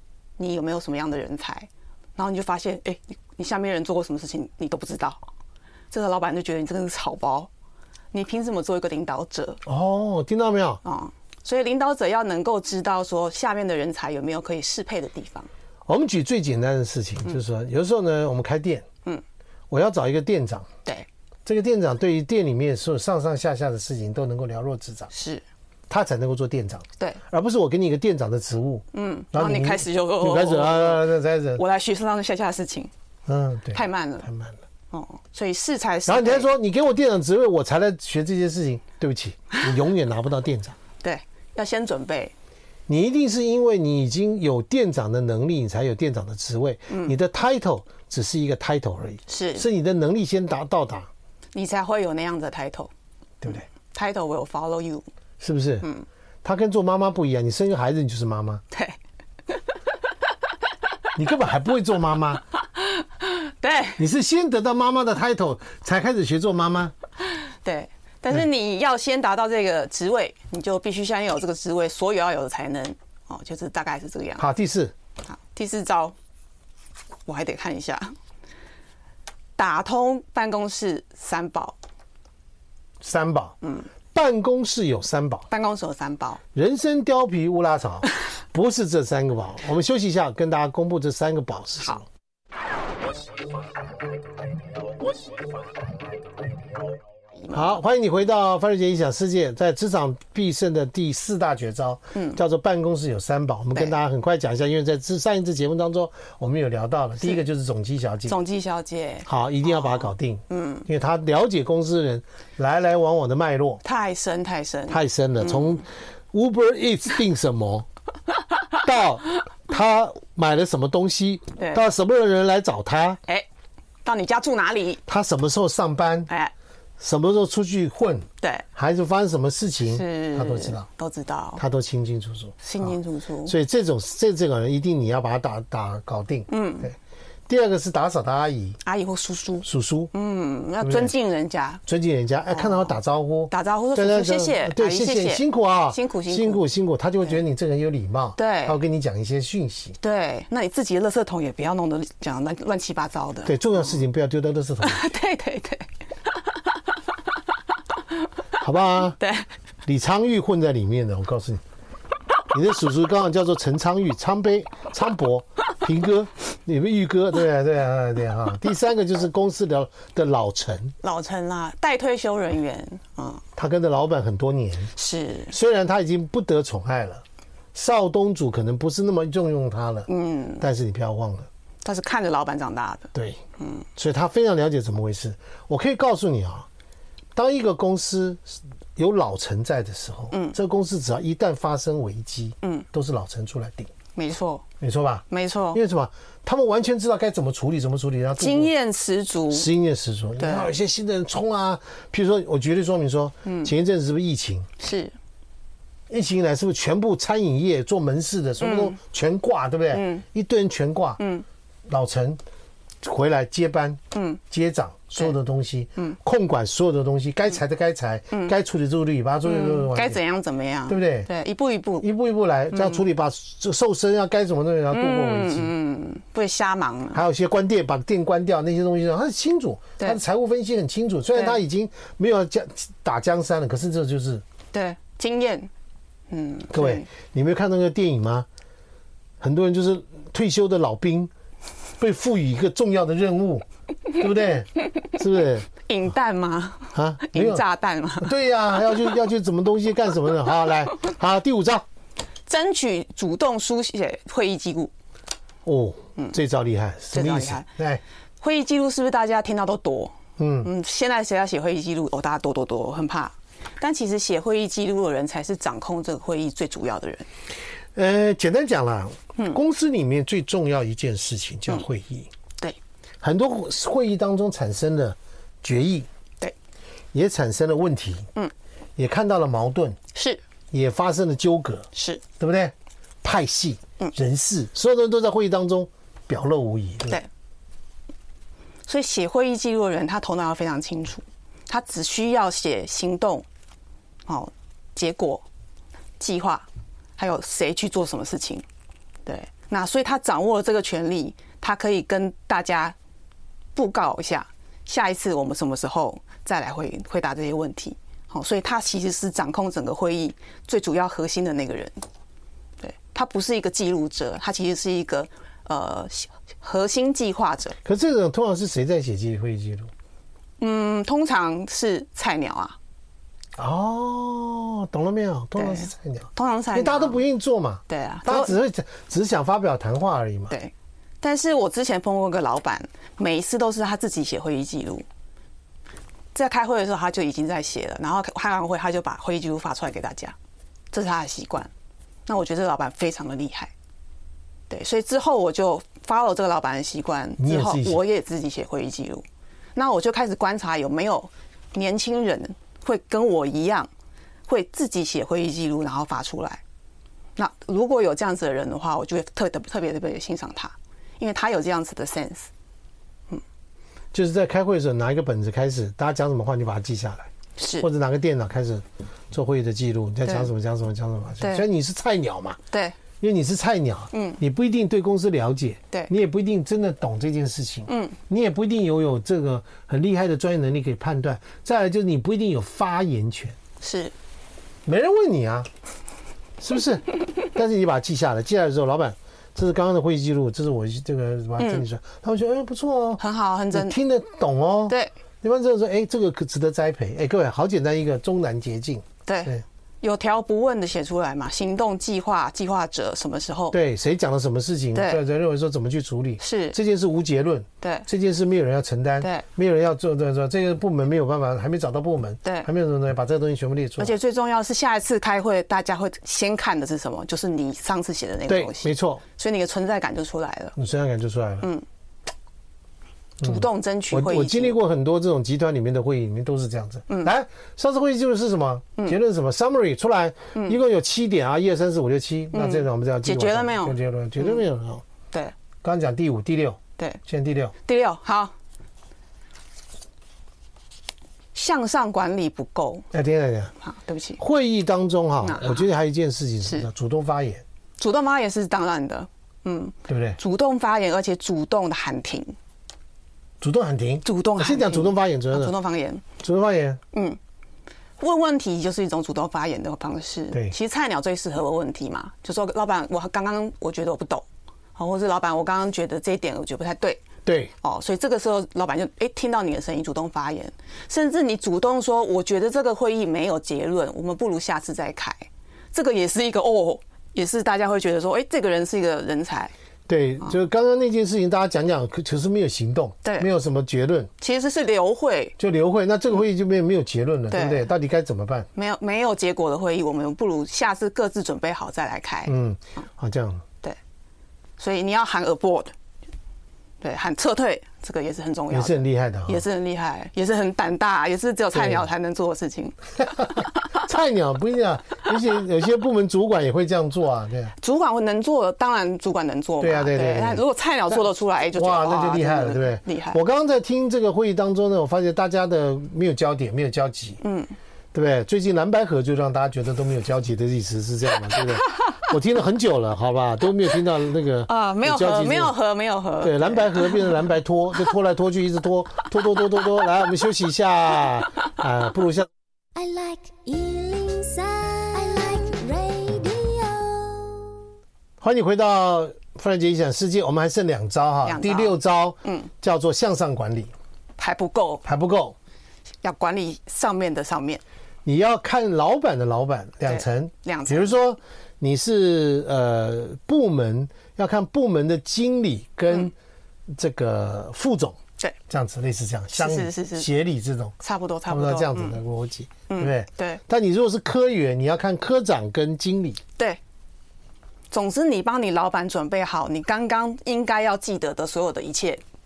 你有没有什么样的人才？”然后你就发现，哎、你你下面人做过什么事情你都不知道，这个老板就觉得你真的是草包，你凭什么做一个领导者哦，听到没有？啊、所以领导者要能够知道说下面的人才有没有可以适配的地方。我们举最简单的事情，嗯就是说，有时候呢，我们开店，嗯，我要找一个店长，对，这个店长对于店里面所有上上下下的事情都能够了若指掌，是，他才能够做店长。对。而不是我给你一个店长的职务，嗯，然后你开始就哦你开始啊，啊啊开始，我来学上上下下的事情嗯，对，太慢了太慢了。哦、所以适才适然配。后你还说你给我店长职位，我才来学这些事情。对不起，你永远拿不到店长。对，要先准备，你一定是因为你已经有店长的能力，你才有店长的职位。你的 title 只是一个 title 而已，嗯是是你的能力先达到达，你才会有那样的 title。对不对？ title 我有 follow you， 是不是？嗯。他跟做妈妈不一样，你生个孩子你就是妈妈，对你根本还不会做妈妈，对你是先得到妈妈的 title 才开始学做妈妈。对。但是你要先达到这个职位，你就必须先有这个职位所有要有的才能哦，就是大概是这个样子。好，第四，好，第四招，我还得看一下，打通办公室三宝，三宝，嗯，办公室有三宝，办公室有三宝，人参、貂皮、乌拉 草，不是这三个宝。我们休息一下，跟大家公布这三个宝是什么好。好，欢迎你回到范瑞杰影响世界，在职场必胜的第四大绝招，嗯，叫做办公室有三宝。我们跟对大家很快讲一下，因为在之上一次节目当中，我们有聊到了，第一个就是总机小姐，总机小姐好，一定要把它搞定，嗯，因为她了解公司人来来往往的脉络，太深太深，太深了，从 Uber Eats 订什么，到他买了什么东西对，到什么人来找他，哎，到你家住哪里？他什么时候上班，哎，什么时候出去混，对，孩子发生什么事情是，他都知道，都知道，他都清清楚楚。清清楚楚。所以这种这这种人一定你要把他打打搞定。嗯，对。第二个是打扫的阿姨、阿姨或叔叔，叔叔，嗯，要尊敬人家，尊敬人家，哎，看到他打招呼，打招呼说对对叔叔对谢谢阿对，姨谢谢谢辛苦啊，辛苦辛苦辛苦辛苦，他就会觉得你这个人有礼貌，对他会跟你讲一些讯息。对，那你自己的垃圾桶也不要弄得讲乱乱七八糟的。对，重要事情不要丢到垃圾桶里， 对对对好不好啊？对，李昌钰混在里面的，我告诉你，你的叔叔刚好叫做陈昌钰、昌杯、昌伯、平哥，你们玉哥，对啊，对啊，对啊。第三个就是公司的的老陈，老陈啦，待退休人员，嗯，他跟着老板很多年，是虽然他已经不得宠爱了，少东主可能不是那么重用他了，嗯，但是你不要忘了，他是看着老板长大的，对，嗯，所以他非常了解怎么回事。我可以告诉你啊，当一个公司有老陈在的时候，嗯，这个公司只要一旦发生危机，嗯，都是老陈出来顶，没错没错吧？没错因，为什么？他们完全知道该怎么处理，怎么处理，然后度过经验十足，经验十足。对然后有一些新的人冲啊，譬如说，我举例说明说，嗯，前一阵子是不是疫情？是疫情以来，是不是全部餐饮业做门市的，什么都全挂，对不对？一堆人全挂。嗯，老陈回来接班，嗯，接掌所有的东西，嗯，控管所有的东西，该裁的该裁，该处理的处理，把它处理处理完嗯该怎样嗯怎么样，对不对对，一步一步，一步一步来，这样处理，把这瘦身要该怎么弄，然后度过危机。嗯不会瞎忙啊了，还有一些关店，把店关掉那些东西，他很清楚，嗯对他的财务分析很清楚。虽然对他已经没有江打江山了，可是这就是对，经验，嗯，各位，你没有看那个电影吗？很多人就是退休的老 兵，被赋予一个重要的任务，对不对？是不是引弹吗？啊？ 没引有，炸 弹 吗？对呀、要去要去怎么东西干什么的？好，来，好，第五招争取主动书写会议记录，哦，这招厉害，什么意嗯这招思厉害？对，会议记录是不是大家听到都多？嗯嗯，现在谁要写会议记录？哦，大家多多多，很怕。但其实写会议记录的人才是掌控这个会议最主要的人。嗯呃，简单讲啦，公司里面最重要一件事情嗯叫会议。对很多会议当中产生了决议，对，也产生了问题，嗯，也看到了矛盾，是也发生了纠葛，是，对不对？派系、嗯人事，所有的人都在会议当中表露无遗，对不对对。所以写会议记录的人，他头脑要非常清楚，他只需要写行动、哦结果、计划，还有谁去做什么事情。对，那所以他掌握了这个权利，他可以跟大家布告一下，下一次我们什么时候再来回回答这些问题。好、所以他其实是掌控整个会议最主要核心的那个人。对，他不是一个记录者，他其实是一个呃核心计划者。可这种通常是谁在写记会议记录？嗯，通常是菜鸟啊，哦，懂了没有？通常是菜鸟，通常是菜因为鸟，啊大家都不愿意做嘛，对啊大家只会只是想发表谈话而已嘛。对。但是我之前碰过一个老板，每一次都是他自己写会议记录，在开会的时候他就已经在写了，然后开完会他就把会议记录发出来给大家，这是他的习惯。那我觉得这个老板非常的厉害，对，所以之后我就 follow 这个老板的习惯，你也之后自己写我也自己写会议记录，那我就开始观察有没有年轻人会跟我一样，会自己写会议记录然后发出来。那如果有这样子的人的话，我就会特特特别特别欣赏他，因为他有这样子的 sense。就是在开会的时候拿一个本子开始，大家讲什么话你把它记下来。是或，者拿个电脑开始做会议的记录，你在对讲什么讲什么讲什么。对所以你是菜鸟嘛，对因为你是菜鸟，嗯，你不一定对公司了解，对你也不一定真的懂这件事情，嗯，你也不一定拥有这个很厉害的专业能力可以判断。再来就是你不一定有发言权，是，没人问你啊，是不是？ 但是你把它记下来，记下来之后，老板，这是刚刚的会议记录，这是我这个把它整理出来，他们说，哎，不错哦，嗯很好，很你真，听得懂哦，，对哦一般这种说，哎，这个可值得栽培，哎，各位，好简单一个中南捷径。对对有条不紊的写出来嘛，行动计划、计划者什么时候？对，谁讲了什么事情，对专家认为说怎么去处理，是这件事无结论，对这件事没有人要承担，对没有人要做，对对，这个部门没有办法，还没找到部门，对还没有什么东西，把这个东西全部列出而来，且最重要是，下一次开会大家会先看的是什么？就是你上次写的那个对东，西没，错，所以你的存在感就出来了，你存在感就出来了。主动争取会嗯我议。嗯我经历，过很多这种集团里面的会议，里面都是这样子。来，上次会议记录是什么？结论是什么？summary 出来，一共有七点啊，一二三四五六七。那这种我们叫嗯解决了没有嗯解决了，解决没有？好，对刚刚讲第五、第六，对。现在第六，第六，好，向上管理不够。哎，等一下等一下，好，对不起，会议当中哈啊，我觉得还有一件事情是什么主动发言，主动发言是当然的，嗯，对不对？主动发言，而且主动的喊停，主动喊停，主动我喊先讲停主动发言，主啊任主的动发言。主动发言，问问题就是一种主动发言的方式。对其实菜鸟最适合问问题嘛，就说老板，我刚刚我觉得我不懂，好，或是老板，我刚刚觉得这一点我觉得不太对，对，哦，所以这个时候老板就诶听到你的声音，主动发言，甚至你主动说，我觉得这个会议没有结论，我们不如下次再开。这个也是一个哦，也是大家会觉得说，诶，这个人是一个人才，对，就是刚刚那件事情，大家讲讲，可可是没有行动，啊对没有什么结论，其实是流会就留会，那这个会议就没有没有结论了，对对不对？到底该怎么办？没有没有结果的会议，我们不如下次各自准备好再来开。嗯，好，这样。对，所以你要喊 abort，对，喊撤退，这个也是很重要也是的。很厉害的哈、也是很厉害，也是很胆大，也是只有菜鸟对才能做的事情。 菜鸟不一定啊，而且有些部门主管也会这样做啊，对啊，主管会能做，当然主管能做嘛。对啊对对对但如果菜鸟做得出来，哎就觉得哇，那就厉害了，对真不的对？厉害。我刚刚在听这个会议当中呢，我发现大家的没有焦点，没有交集，嗯，对不对？最近蓝白河就让大家觉得都没有交集的意思是这 样嘛，对不对？我听了很久了，好吧，都没有听到那个 啊，没有交合，集没有这个合，没有合。对，蓝白河变成蓝白拖，就拖来拖去，一直拖，拖拖拖拖拖。来，我们休息一下啊，不如下。 I like Ealing Sound. I like radio. 欢迎回到范姐影响世界，我们还剩两招哈，两第招六招，嗯，叫做向上管理，还不够，还不够，要管理上面的上面。你要看老板的老板两层，两比层如说你是呃部门，要看部门的经理跟嗯这个副总对，这样子，类似这样，相是是是协理这种，差不多，差差不不多多这样子嗯的逻辑，对不对？对但你如果是科员，你要看科长跟经理，对。总之，你帮你老板准备好你刚刚应该要记得的所有的一切，